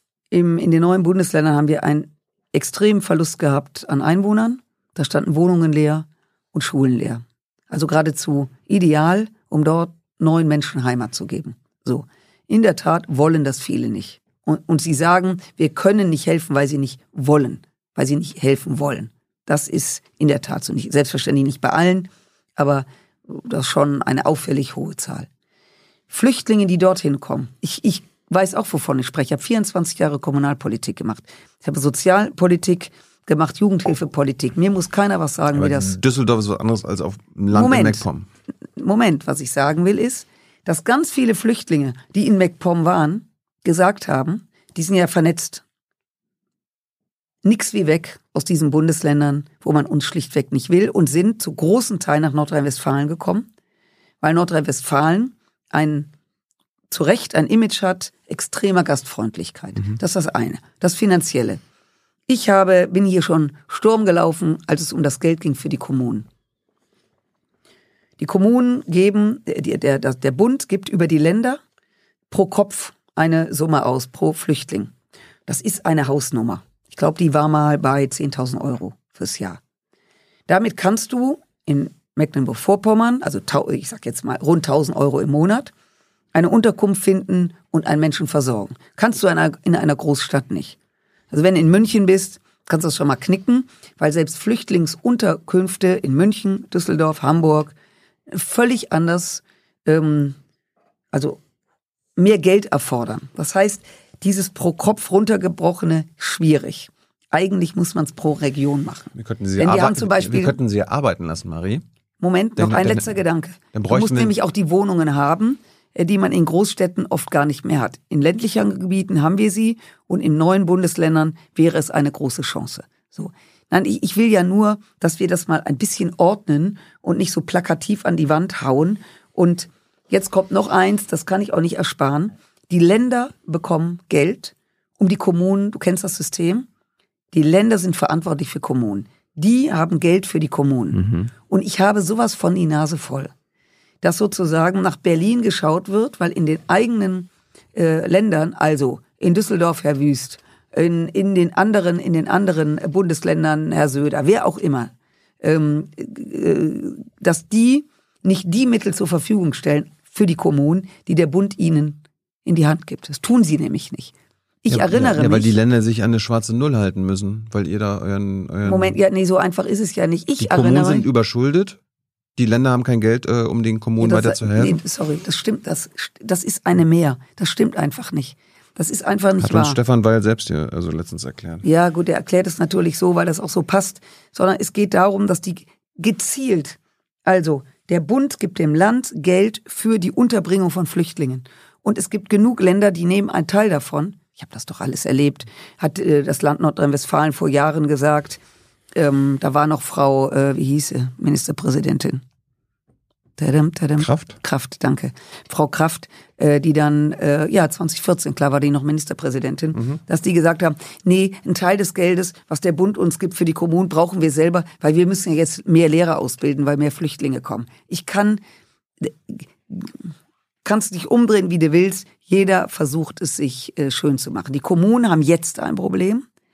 Im, in den neuen Bundesländern haben wir einen extremen Verlust gehabt an Einwohnern. Da standen Wohnungen leer und Schulen leer. Also geradezu ideal, um dort neuen Menschen Heimat zu geben. So. In der Tat wollen das viele nicht. Und, und sie sagen, wir können nicht helfen, weil sie nicht wollen weil sie nicht helfen wollen. Das ist in der Tat so nicht. Selbstverständlich nicht bei allen, aber das ist schon eine auffällig hohe Zahl. Flüchtlinge, die dorthin kommen. Ich, ich weiß auch, wovon ich spreche. Ich habe 24 Jahre Kommunalpolitik gemacht. Ich habe Sozialpolitik gemacht, Jugendhilfepolitik. Mir muss keiner was sagen, aber wie das. Düsseldorf ist was anderes als auf dem Land Moment, in MacPom. Moment, was ich sagen will, ist, dass ganz viele Flüchtlinge, die in MacPom waren, gesagt haben, die sind ja vernetzt nix wie weg aus diesen Bundesländern, wo man uns schlichtweg nicht will und sind zu großen Teilen nach Nordrhein-Westfalen gekommen, weil Nordrhein-Westfalen ein zu Recht ein Image hat extremer Gastfreundlichkeit. Mhm. Das ist das eine. Das Finanzielle. Ich habe, bin hier schon Sturm gelaufen, als es um das Geld ging für die Kommunen. Die Kommunen geben, der, der, der Bund gibt über die Länder pro Kopf eine Summe aus, pro Flüchtling. Das ist eine Hausnummer. Ich glaube, die war mal bei 10.000 Euro fürs Jahr. Damit kannst du in Mecklenburg-Vorpommern, also ich sag jetzt mal rund 1000 Euro im Monat, eine Unterkunft finden und einen Menschen versorgen. Kannst du in einer, in einer Großstadt nicht. Also wenn du in München bist, kannst du das schon mal knicken, weil selbst Flüchtlingsunterkünfte in München, Düsseldorf, Hamburg völlig anders, ähm, also mehr Geld erfordern. Das heißt, dieses pro Kopf runtergebrochene schwierig. Eigentlich muss man es pro Region machen. Wir könnten sie, Denn wir haben zum Beispiel, wir könnten sie arbeiten lassen, Marie. Moment, noch ein letzter Gedanke. Dann du musst nämlich auch die Wohnungen haben, äh, die man in Großstädten oft gar nicht mehr hat. In ländlichen Gebieten haben wir sie und in neuen Bundesländern wäre es eine große Chance. So. Nein, ich, ich will ja nur, dass wir das mal ein bisschen ordnen und nicht so plakativ an die Wand hauen. Und jetzt kommt noch eins, das kann ich auch nicht ersparen. Die Länder bekommen Geld, um die Kommunen, du kennst das System, die Länder sind verantwortlich für Kommunen. Die haben Geld für die Kommunen. Mhm. Und ich habe sowas von die Nase voll, dass sozusagen nach Berlin geschaut wird, weil in den eigenen äh, Ländern, also in Düsseldorf Herr Wüst, in, in den anderen, in den anderen Bundesländern Herr Söder, wer auch immer, ähm, äh, dass die nicht die Mittel zur Verfügung stellen für die Kommunen, die der Bund ihnen in die Hand gibt. Das tun sie nämlich nicht. Ich ja, erinnere ja, ja, mich. weil die Länder sich an eine schwarze Null halten müssen, weil ihr da euren, euren Moment, ja, nee, so einfach ist es ja nicht. Ich die erinnere Kommunen sind überschuldet, die Länder haben kein Geld, äh, um den Kommunen Ja, das- weiter zu helfen. Nee, sorry, das stimmt, das, das ist eine Mehr. Das stimmt einfach nicht. Das ist einfach nicht Hat wahr. uns Stefan Weil selbst hier also letztens erklärt. Ja, gut, er erklärt es natürlich so, weil das auch so passt, sondern es geht darum, dass die gezielt, also der Bund gibt dem Land Geld für die Unterbringung von Flüchtlingen. Und es gibt genug Länder, die nehmen einen Teil davon. Ich habe das doch alles erlebt. Hat äh, das Land Nordrhein-Westfalen vor Jahren gesagt. Ähm, da war noch Frau, äh, wie hieß sie, Ministerpräsidentin. Tadam, tadam. Kraft? Kraft, danke. Frau Kraft, äh, die dann, äh, ja, 2014, klar war die noch Ministerpräsidentin, Mhm. dass die gesagt haben, nee, ein Teil des Geldes, was der Bund uns gibt für die Kommunen, brauchen wir selber, weil wir müssen ja jetzt mehr Lehrer ausbilden, weil mehr Flüchtlinge kommen. Ich kann, kannst dich umdrehen, wie du willst. Jeder versucht es sich äh, schön zu machen. Die Kommunen haben jetzt ein Problem,